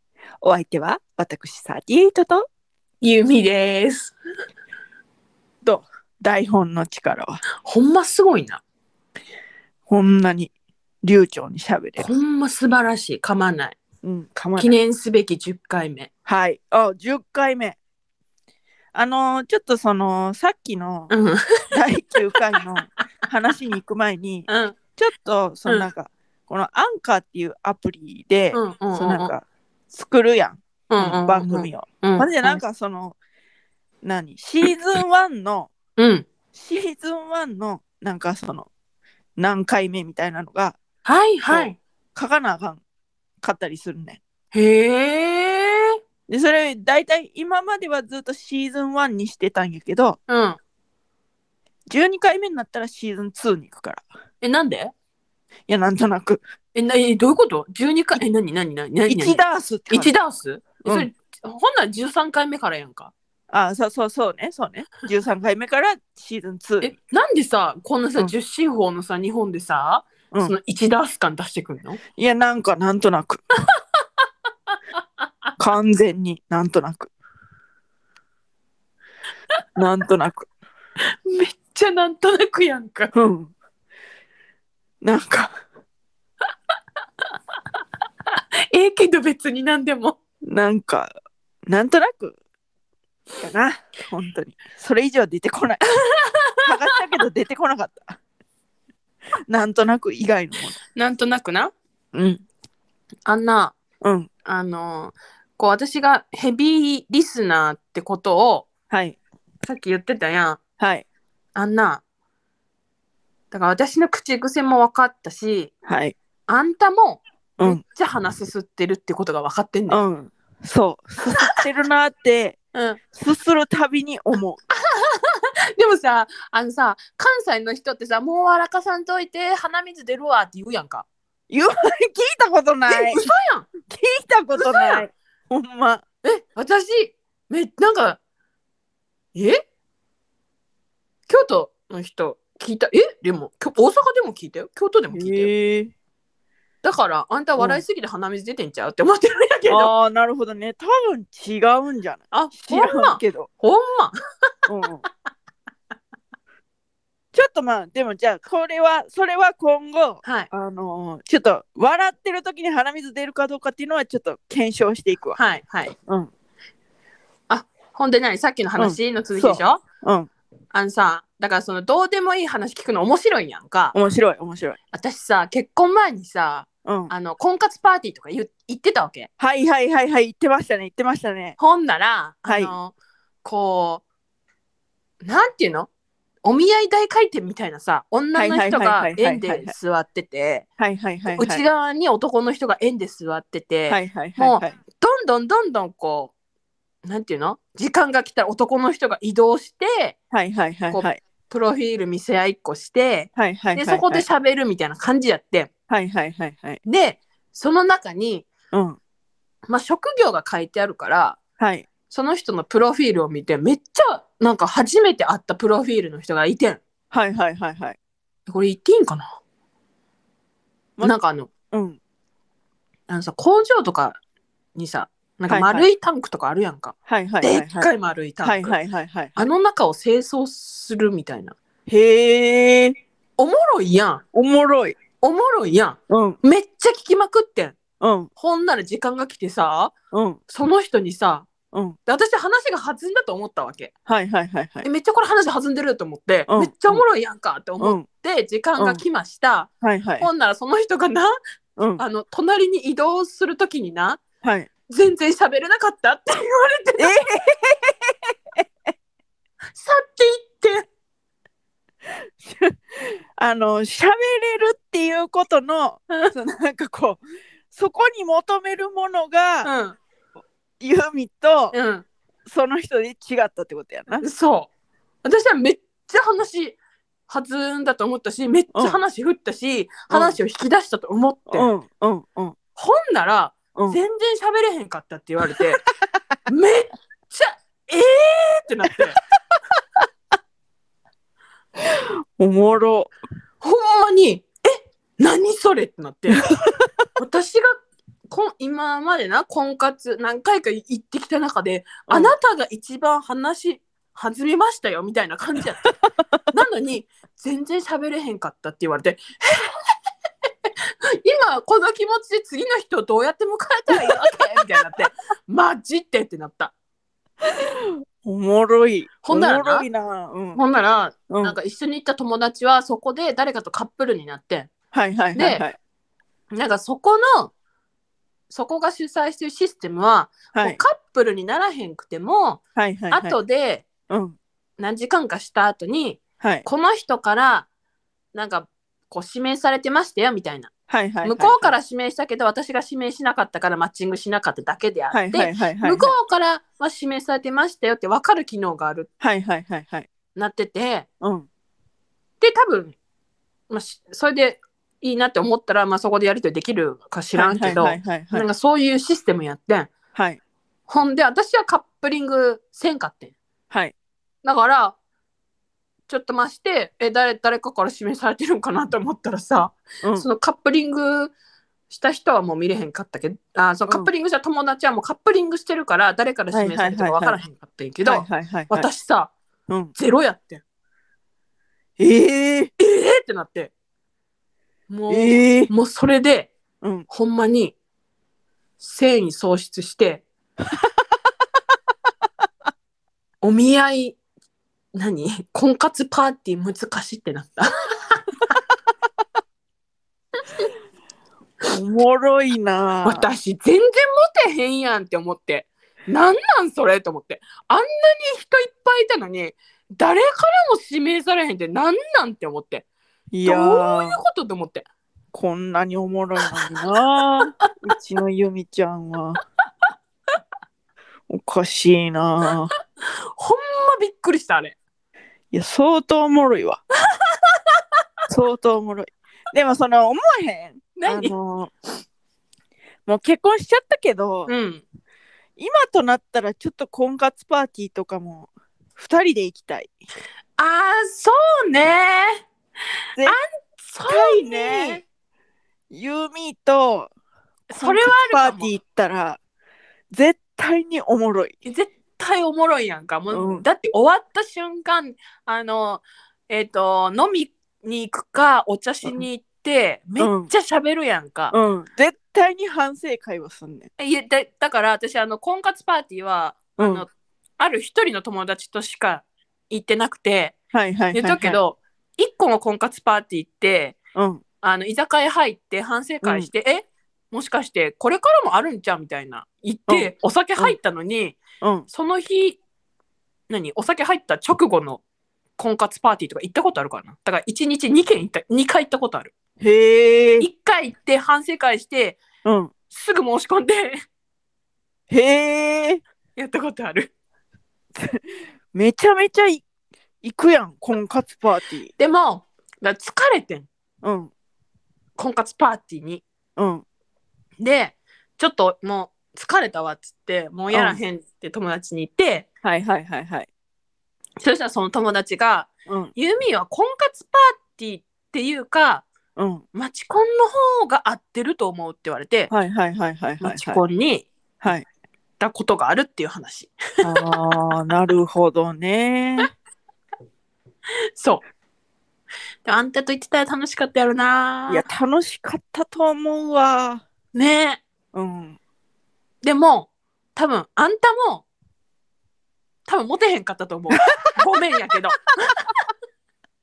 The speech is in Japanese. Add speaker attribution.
Speaker 1: お相手は私38と
Speaker 2: ゆみです。
Speaker 1: 台本の力は
Speaker 2: ほんますごいな。
Speaker 1: こんなに流暢に喋れる。
Speaker 2: ほんま素晴らしい。噛まない。
Speaker 1: うん、かま
Speaker 2: 記念すべき10回目。
Speaker 1: はい。あ、10回目。あのーちょっとそのさっきの
Speaker 2: うん。うん。
Speaker 1: 第9回の話に行く前に
Speaker 2: うん。
Speaker 1: ちょっとその
Speaker 2: うん
Speaker 1: なんか、このアンカーっていうアプリで、
Speaker 2: うん。うん。
Speaker 1: そのなんか作るやん、
Speaker 2: うん。
Speaker 1: 番組を。
Speaker 2: うん。
Speaker 1: まじでなんかその、何シーズン1の
Speaker 2: うん。
Speaker 1: シーズン1のなんかその何回目みたいなのが
Speaker 2: はいはい。
Speaker 1: 書かなあかんかったりするね
Speaker 2: へえ。
Speaker 1: ん。でそれ大体今まではずっとシーズン1にしてたんやけど
Speaker 2: うん。
Speaker 1: 12回目になったらシーズン2に行くから。
Speaker 2: え、なんで
Speaker 1: いやなんとなく
Speaker 2: え、な、え、どういうこと ?12 回、え、なになになになに
Speaker 1: 1ダースって感じ
Speaker 2: 一ダース
Speaker 1: う
Speaker 2: え
Speaker 1: ん
Speaker 2: それ、ほんなら13回目からやんか。
Speaker 1: あそうそうそうねそうね13回目からシーズン2
Speaker 2: え、なんでさ、こんなさ、
Speaker 1: うん
Speaker 2: 10進法のさ、日本でさ、
Speaker 1: うん
Speaker 2: その1ダース感出してくんの
Speaker 1: いやなんかなんとなく完全になんとなくなんとなく
Speaker 2: めっちゃなんとなくやんか。
Speaker 1: うんなんか
Speaker 2: ええけど別になんでも。
Speaker 1: なんかなんとなくだな本当にそれ以上出てこない探したけど出てこなかったなんとなく以外のも
Speaker 2: なんとなくな。
Speaker 1: のうん
Speaker 2: あんな、
Speaker 1: うん
Speaker 2: あの、こう私がヘビーリスナーってことを
Speaker 1: はい
Speaker 2: さっき言ってたやん。
Speaker 1: はい
Speaker 2: あんな、だから私の口癖も分かったし、
Speaker 1: はい
Speaker 2: あんたも
Speaker 1: う
Speaker 2: め
Speaker 1: ん
Speaker 2: っちゃ鼻すすってるってことが分かってんねん。
Speaker 1: うん。そう。すすってるなって、
Speaker 2: うん、
Speaker 1: すするたびに思う。
Speaker 2: でもさあのさ関西の人ってさ「もう笑かさんといて鼻水出るわ」って言うやんか。
Speaker 1: 言わない、聞いたことない。
Speaker 2: え嘘やん
Speaker 1: 聞いたことな
Speaker 2: 嘘や
Speaker 1: い。ほんま。
Speaker 2: え私めなんかえ京都の人聞いたえでもきょ大阪でも聞いたよ京都でも聞いたよ、
Speaker 1: へえ
Speaker 2: だからあんた笑いすぎて鼻水出てんちゃうって思ってるんやけどあ
Speaker 1: ああ、なるほどね。多分違うんじゃない知
Speaker 2: ほん
Speaker 1: らん
Speaker 2: ま
Speaker 1: けど。
Speaker 2: ほんま
Speaker 1: うん。ちょっとまあ、でもじゃあ、これは、それは今後、
Speaker 2: はい
Speaker 1: あのーちょっと笑ってる時に鼻水出るかどうかっていうのはちょっと検証していくわ。
Speaker 2: はいはい
Speaker 1: うん。
Speaker 2: ほんで何さっきの話の続きでしょ、
Speaker 1: うん。
Speaker 2: あのさだからそのどうでもいい話聞くの面白いやんか
Speaker 1: 面白い、面白い。
Speaker 2: 私さ結婚前にさ
Speaker 1: うん。
Speaker 2: あの婚活パーティーとか言う行ってたわけ
Speaker 1: はいはいはいはい、言ってましたね、言ってましたね。
Speaker 2: ほんなら、
Speaker 1: はい
Speaker 2: あのこうなんていうのお見合い大回転みたいなさ女の人が
Speaker 1: はいはいはいはいはい
Speaker 2: 円で座ってて
Speaker 1: はいはいはい、はい。
Speaker 2: 内側に男の人が円で座ってて、
Speaker 1: はいはいはい、はい。
Speaker 2: どんどんどんどんこうなんていうの時間が来たら男の人が移動して
Speaker 1: はいはいはい
Speaker 2: こう
Speaker 1: はい。
Speaker 2: プロフィール見せ合いっこして
Speaker 1: はいはいはいはい。
Speaker 2: でそこで喋るみたいな感じやって
Speaker 1: はいはいはいはい。
Speaker 2: でその中に、
Speaker 1: うん。
Speaker 2: まあ、職業が書いてあるから
Speaker 1: はい。
Speaker 2: その人のプロフィールを見てめっちゃなんか初めて会ったプロフィールの人がいてん
Speaker 1: はいはいはいはい。
Speaker 2: これ言っていいんかな、
Speaker 1: ま
Speaker 2: なんかあの
Speaker 1: うん。
Speaker 2: あのさ工場とかにさなんか
Speaker 1: はいはい
Speaker 2: 丸いタンクとかあるやんか、
Speaker 1: はいはいはい。
Speaker 2: でっかい丸いタンク、
Speaker 1: はいはいはいはい。
Speaker 2: あの中を清掃するみたいな
Speaker 1: へえ、
Speaker 2: おもろいやん
Speaker 1: おもろい。
Speaker 2: おもろいや
Speaker 1: うん
Speaker 2: んめっちゃ聞きまくってん
Speaker 1: うん
Speaker 2: ほんなら時間が来てさ
Speaker 1: うん
Speaker 2: その人にさ
Speaker 1: うん。
Speaker 2: で私話が弾んだと思ったわけ、
Speaker 1: はいはいはいはい
Speaker 2: え。めっちゃこれ話弾んでると思って、
Speaker 1: うん
Speaker 2: めっちゃおもろいやんかって
Speaker 1: う
Speaker 2: 思っ
Speaker 1: ん。
Speaker 2: て時間が来ました、
Speaker 1: はいはい。
Speaker 2: ほんならその人がな
Speaker 1: うん。
Speaker 2: あの隣に移動するときにな
Speaker 1: はい。
Speaker 2: 全然喋れなかったって言われてた、
Speaker 1: え
Speaker 2: 去っていって
Speaker 1: あの、喋れるっていうことの、
Speaker 2: うん
Speaker 1: そのなんかこう、そこに求めるものが、
Speaker 2: う
Speaker 1: ユミと、
Speaker 2: ん、
Speaker 1: その人で違ったってことやな
Speaker 2: う。ん、そう私はめっちゃ話弾んだと思ったしめっちゃ話振ったし、話を引き出したと思って、
Speaker 1: うんうんうん
Speaker 2: ほんなら
Speaker 1: うん
Speaker 2: 全然喋れへんかったって言われ てめっちゃえーってなって
Speaker 1: おもろ。
Speaker 2: ほんまにえ何それってなって 私がこん今までな婚活何回か行ってきた中で、
Speaker 1: うん
Speaker 2: あなたが一番話弾みましたよみたいな感じやった なのに全然喋れへんかったって言われて 今この気持ちで次の人をどうやって迎えたらいいわけみたいになってマジってってなった
Speaker 1: おもろい。
Speaker 2: ほんな
Speaker 1: お
Speaker 2: ら
Speaker 1: も
Speaker 2: な
Speaker 1: ろいな。うん。
Speaker 2: ほんなら
Speaker 1: うん
Speaker 2: なんか一緒に行った友達はそこで誰かとカップルになって、
Speaker 1: はいはいはいはい。
Speaker 2: なんかそこのそこが主催してるシステムは、
Speaker 1: は
Speaker 2: もう
Speaker 1: い
Speaker 2: カップルにならへんくても、
Speaker 1: はいはいはい。、
Speaker 2: 後で
Speaker 1: うん。
Speaker 2: 何時間かした後に
Speaker 1: はい
Speaker 2: この人からなんかこう指名されてましたよみたいな、
Speaker 1: はいはい。
Speaker 2: 向こうから指名したけど私が指名しなかったからマッチングしなかっただけであって、
Speaker 1: はいはいはいはい。
Speaker 2: 向こうからは指名されてましたよって分かる機能がある
Speaker 1: はいはいはいはい。
Speaker 2: なってて
Speaker 1: うん。
Speaker 2: で多分、まあ、しそれでいいなって思ったら、まあ、そこでやり取りできるか知らんけど、
Speaker 1: はいはいはい
Speaker 2: な
Speaker 1: はい
Speaker 2: ん。かそういうシステムやってん。
Speaker 1: はい。
Speaker 2: ほんで私はカップリングせんかってん
Speaker 1: はい。
Speaker 2: だからちょっと増してえ誰誰かから指名されてるんかなと思ったらさ、
Speaker 1: うん
Speaker 2: そのカップリングした人はもう見れへんかったけどあそのカップリングした友達はもうカップリングしてるから誰から指名されてるか分からへんかったんやけど、
Speaker 1: はいはいはいはい。
Speaker 2: 私さ
Speaker 1: うん。
Speaker 2: ゼロやってん
Speaker 1: ええ。
Speaker 2: えー、ってなってもう,、
Speaker 1: ええ。
Speaker 2: もうそれで
Speaker 1: うん。
Speaker 2: ほんまに繊維喪失して お見合い何婚活パーティー難しいってなった
Speaker 1: おもろいな。
Speaker 2: 私全然モテへんやんって思ってなんなんそれと思ってあんなに人いっぱいいたのに誰からも指名されへんってなんなんって思って
Speaker 1: い
Speaker 2: ど
Speaker 1: や
Speaker 2: ういう
Speaker 1: ー
Speaker 2: ことと思って
Speaker 1: こんなにおもろいのにな。 うちのゆみちゃんは。おかしいな。
Speaker 2: ほんまびっくりしたあれ
Speaker 1: いや、相当おもろいわ。相当おもろい。でも、その、思わへん。あ
Speaker 2: 何
Speaker 1: のもう結婚しちゃったけど、
Speaker 2: うん
Speaker 1: 今となったらちょっと婚活パーティーとかも2人で行きたい。
Speaker 2: あーそうね
Speaker 1: 絶対
Speaker 2: そう
Speaker 1: ねユーミーと
Speaker 2: それはあ
Speaker 1: パ
Speaker 2: るか
Speaker 1: ー
Speaker 2: も
Speaker 1: ティー行ったら絶対におもろい。
Speaker 2: 絶対おもろいやんかもう、
Speaker 1: うん
Speaker 2: だって終わった瞬間あのえっ、と飲みに行くかお茶しに行って、めっちゃ喋るやんか、
Speaker 1: うん、絶対に反省会をすんねん。
Speaker 2: いやだだから私あの婚活パーティーは
Speaker 1: うん、
Speaker 2: のある一人の友達としか行ってなくて
Speaker 1: はいはいはい、はい。
Speaker 2: 言ったけ、ど、一個の婚活パーティーって
Speaker 1: うん、
Speaker 2: あの居酒屋入って反省会して、えもしかしてこれからもあるんちゃうみたいな言って、お酒入ったのに、
Speaker 1: うん。
Speaker 2: その日、何お酒入った直後の婚活パーティーとか行ったことあるかなだから1日2件行った、2回行ったことある。
Speaker 1: へえ
Speaker 2: 1。回行って反省会して、
Speaker 1: うん。
Speaker 2: すぐ申し込んで
Speaker 1: へえ。
Speaker 2: やったことある。
Speaker 1: めちゃめちゃい行くやん、婚活パーティー。
Speaker 2: でも、だから疲れてん。
Speaker 1: うん、
Speaker 2: 婚活パーティーに。
Speaker 1: うん、
Speaker 2: で、ちょっともう疲れたわっつって、もうやらへんって友達に言って、
Speaker 1: はいはいはいはい。
Speaker 2: そしたらその友達が、
Speaker 1: うん、
Speaker 2: ユーミンは婚活パーティーっていうか、
Speaker 1: うん。
Speaker 2: マチコンの方が合ってると思うって言われて、
Speaker 1: はいはいはいはいは
Speaker 2: マ
Speaker 1: い
Speaker 2: チ
Speaker 1: はい。
Speaker 2: コンに
Speaker 1: はい。
Speaker 2: 行ったことがあるっていう話。
Speaker 1: ああ、なるほどね。
Speaker 2: そう。であんたと行ってたら楽しかったやろない
Speaker 1: や、楽しかったと思うわ。
Speaker 2: ね
Speaker 1: うん。
Speaker 2: えでも、多分、あんたも、多分モテへんかったと 思う。ごめんやけど。